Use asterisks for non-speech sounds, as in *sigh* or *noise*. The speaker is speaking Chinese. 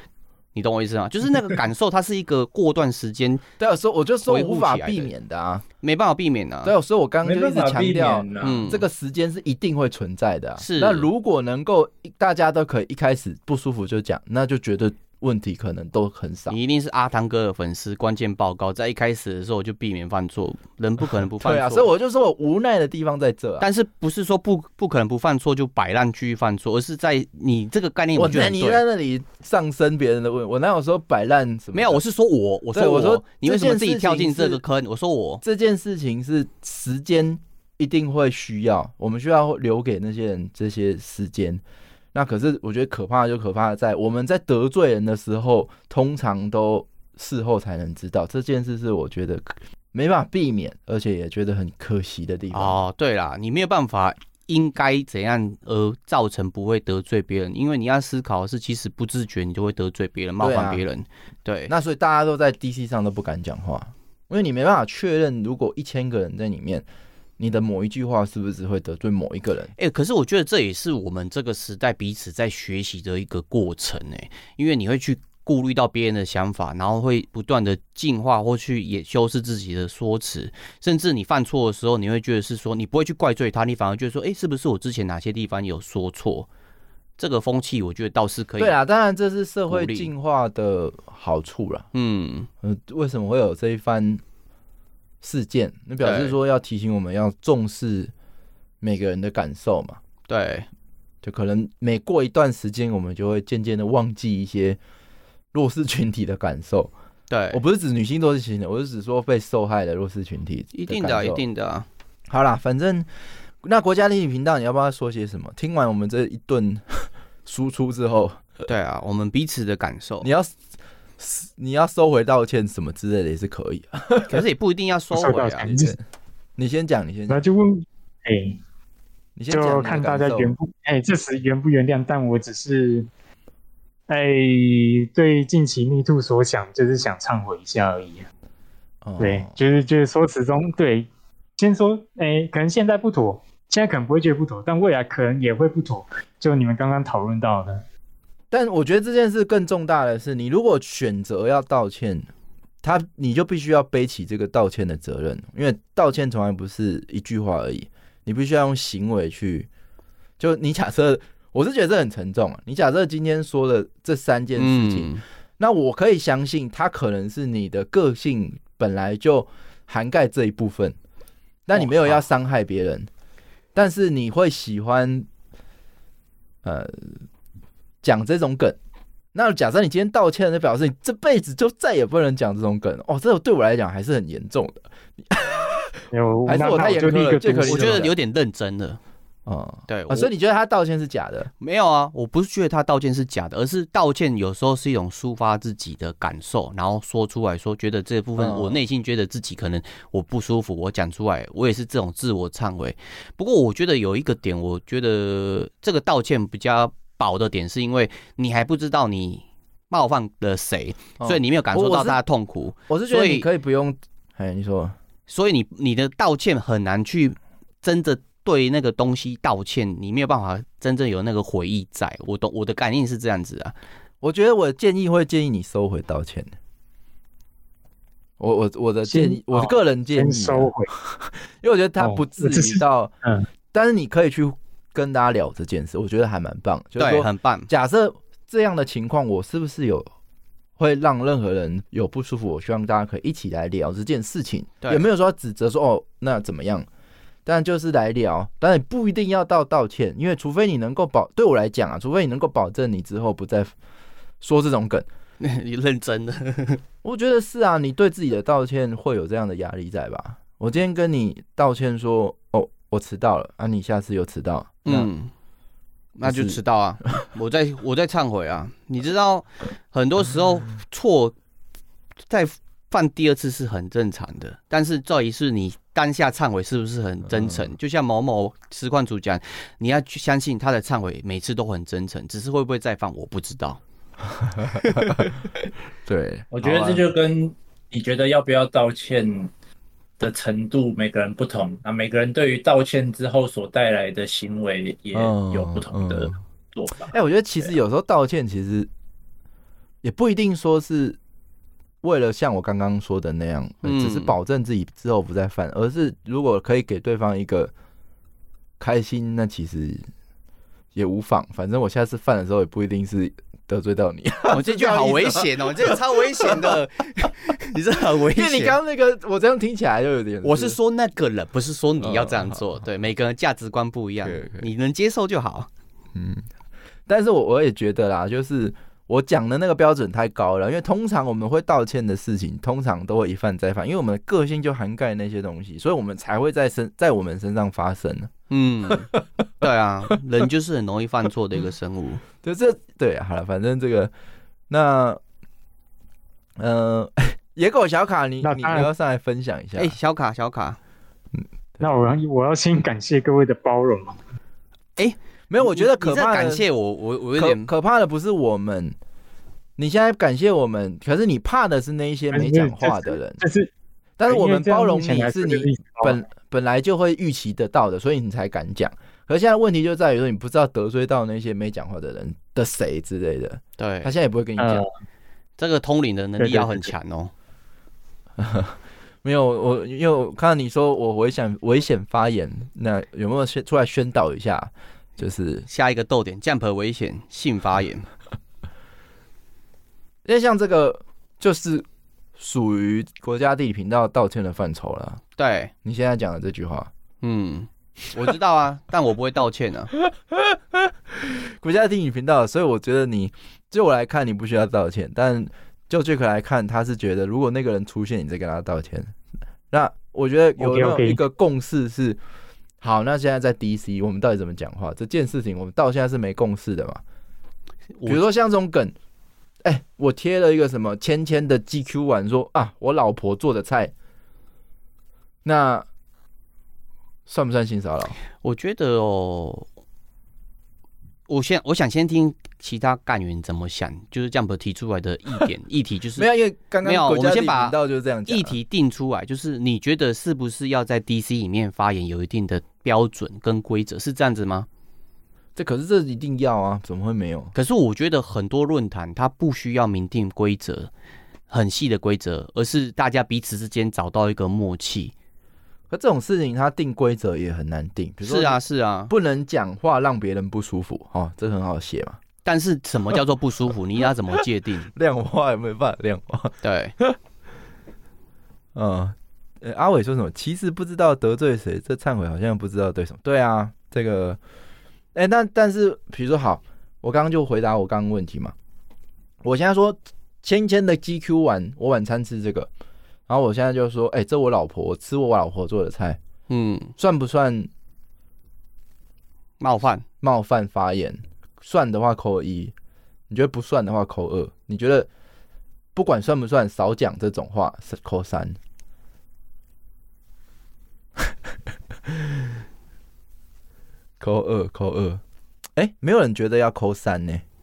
你懂我意思吗？就是那个感受，它是一个过段时间对啊，所以我就说维护无法起来的避免的啊。没办法避免的、啊。对啊，所以我刚刚没就一办直法强避调，免啦。啊嗯这个时间是一定会存在的啊、是那如果能够大家都可以一开始不舒服就讲，那就觉得问题可能都很少。你一定是阿汤哥的粉丝，关键报告在一开始的时候就避免犯错，人不可能不犯对错。啊，所以我就说我无奈的地方在这、啊。但是不是说不不可能不犯错就摆烂继续犯错，而是在你这个概念我觉得在很你在对。那里上升别人的问，我哪有说摆烂什么的？没有，我是说我，我对说我说你为什么自己这件事情跳进这是个坑？我说我，这件事情是时间一定会需要，我们需要留给那些人这些时间。那可是我觉得可怕的就可怕的在我们在得罪人的时候，通常都事后才能知道这件事是我觉得可没办法避免，而且也觉得很可惜的地方。哦，对啦，你没有办法应该怎样而造成不会得罪别人，因为你要思考的是，其实不自觉你就会得罪别人，冒对啊犯别人。对，那所以大家都在 DC 上都不敢讲话，因为你没办法确认，如果一千个人在里面，你的某一句话是不是会得罪某一个人？哎、可是我觉得这也是我们这个时代彼此在学习的一个过程哎、因为你会去顾虑到别人的想法，然后会不断的进化或去也修饰自己的说辞，甚至你犯错的时候，你会觉得是说你不会去怪罪他，你反而觉得说，哎、是不是我之前哪些地方有说错？这个风气我觉得倒是可以。对，啊，当然这是社鼓会励进化的好处啦。嗯，呃，为什么会有这一番事件？那表示对说要提醒我们要重视每个人的感受嘛。对，就可能每过一段时间，我们就会渐渐的忘记一些弱势群体的感受。对我，不是指女性弱势群体，我是指说被受害的弱势群体。一定的啊，一。定的啊。好啦，反正那国家地理频道，你要不要说些什么？听完我们这一顿 *laughs* 输出之后，对啊，我们彼此的感受你，要你要收回道歉什么之类的也是可以、啊。可是也不一定 *laughs* 要收受回到啊。限制，你先讲，你先然讲后，就问，哎、你先讲就你的看大感家受原不哎、这时原不原谅，但我只是哎、对近期 Me Too 所想，就是想忏悔一下而已啊、哦对，就是就是说辞中，对，先说哎、可能现在不妥，现在可能不会觉得不妥，但未来可能也会不妥。就你们刚刚讨论到的，但我觉得这件事更重大的是，你如果选择要道歉，他你就必须要背起这个道歉的责任，因为道歉从来不是一句话而已，你必须要用行为去。就你假设，我是觉得这很沉重啊。你假设今天说的这三件事情，嗯，那我可以相信它可能是你的个性本来就涵盖这一部分，但你没有要伤害别人，但是你会喜欢呃讲这种梗。那假设你今天道歉，就表示你这辈子就再也不能讲这种梗哦。这对我来讲还是很严重的有还是我太严就苛了立个这毒可能誓我觉得的有点认真了。哦。对，啊，我所以你觉得他道歉是假的？没有啊，我不是觉得他道歉是假的，而是道歉有时候是一种抒发自己的感受，然后说出来说，觉得这部分嗯我内心觉得自己可能我不舒服，我讲出来，我也是这种自我忏悔。不过我觉得有一个点，我觉得这个道歉比较薄的点，是因为你还不知道你冒犯了谁，哦所以你没有感受我我到是他的痛苦，我是觉得所以你可以不用。哎，你说所以你你的道歉很难去真的对那个东西道歉，你没有办法真正有那个回忆在。我懂我的概念是这样子啊，我觉得我建议会建议你收回道歉。我我我的建议先，我哦个人建议、先啊，收回。因为我觉得他哦不至这于是到，嗯但是你可以去跟大家聊这件事，我觉得还蛮棒。就是对，说，很 *laughs* 棒。假设这样的情况，我是不是有会让任何人有不舒服？我希望大家可以一起来聊这件事情，对也没有说指责说哦那怎么样，但就是来聊，但也不一定要到道歉，因为除非你能够保，对我来讲啊，除非你能够保证你之后不再说这种梗。你认真的，我觉得是啊，你对自己的道歉会有这样的压力在吧？我今天跟你道歉说，哦，我迟到了啊，你下次又迟到，嗯，嗯，那就就是迟到 *laughs* 啊！我在我在忏悔啊！你知道，很多时候错再犯第二次是很正常的，但是这一次你当下忏悔是不是很真诚？嗯就像某某实况主讲，你要去相信他的忏悔每次都很真诚，只是会不会再犯我不 *laughs* 知道。对，我觉得啊这就跟你觉得要不要道歉的程度，每个人不同啊，每个人对于道歉之后所带来的行为也嗯有不同的做法哎、。我觉得其实有时候道歉其实也不一定说是为了像我刚刚说的那样，呃嗯只是保证自己之后不再犯，而是如果可以给对方一个开心，那其实也无妨。反正我下次犯的时候也不一定是得罪到你，我哦这句好危险哦，你这个超危险的，你这很危 *laughs* 因险。啊为你刚刚那个我这样听起来就有点，我是说那个人，不是说你要这样哦好做。好对，每个人价值观不一样可以可以，你能接受就好。嗯，但是我我也觉得啦，就是我讲的那个标准太高了，因为通常我们会道歉的事情，通常都会一犯再犯，因为我们的个性就涵盖那些东西，所以我们才会在身在我们身上发生呢。 *laughs* 嗯，对啊，人就是很容易犯错的一个生 *laughs* 物。对，这对啊好了，反正这个那，呃， *laughs* 野狗小卡，你那你当然要上来分享一下，哎，小卡，小卡，那我要我要先感谢各位的包容嘛，没有，我觉得你可你在怕的感谢我，我我有可点可怕的不是我们。你现在感谢我们，可是你怕的是那一些没讲话的人。但是但是我们包容哎你因为这样目前来是说就是你一直包容本本来就会预期得到的，所以你才敢讲。可是现在问题就在于说，你不知道得罪到那些没讲话的人的谁之类的，对他现在也不会跟你讲。呃这个通灵的能对力对要对很对强哦。没有，我因为我看到你说我危险危险发言，那有没有宣出来宣导一下？就是下一个逗点，jump 危险，性发言。因为像这个就是属于国家地理频道道歉的范畴了。对，你现在讲的这句话，嗯，我知道 *laughs* 啊，但我不会道歉啊。国家地理频道，所以我觉得你就我来看，你不需要道歉。但就 Jack 来看，他是觉得如果那个人出现，你再跟他道歉。那我觉得有没 OK，OK 有一个共识是好，那现在在 DC，我们到底怎么讲话？这件事情我们到现在是没共识的嘛？我比如说像这种梗，哎、我贴了一个什么芊芊的 GQ 碗说啊，我老婆做的菜，那算不算性骚扰？我觉得哦，我先我想先听其他干员怎么想，就是这样不提出来的一 *laughs* 点议题，就是没有，因为刚没有刚国我家地们先理把频道就是这样讲啊议题定出来，就是你觉得是不是要在 DC 里面发言有一定的标准跟规则，是这样子吗？这可是这一定要啊，怎么会没有？可是我觉得很多论坛它不需要明定规则，很细的规则，而是大家彼此之间找到一个默契。可这种事情它定规则也很难定，比如说是啊，，是 *laughs* 啊，不能讲话让别人不舒服，哦，这很好写嘛，但是什么叫做不舒服？你要怎么界定？量化也没办法量化。对，嗯，呃阿伟说什么？其实不知道得罪谁，这忏悔好像不知道对什么。对啊，这个，哎、那但是比如说好，我刚刚就回答我刚刚问题嘛，我现在说芊芊的 GQ 晚我晚餐吃这个，然后我现在就说，哎、这我老婆，我吃我老婆做的菜，嗯，算不算冒犯。冒犯发言，算的话扣一，你觉得不算的话扣二，你觉得不管算不算，少讲这种话是扣三。 *laughs* 扣二，扣二，哎、没有人觉得要扣三呢、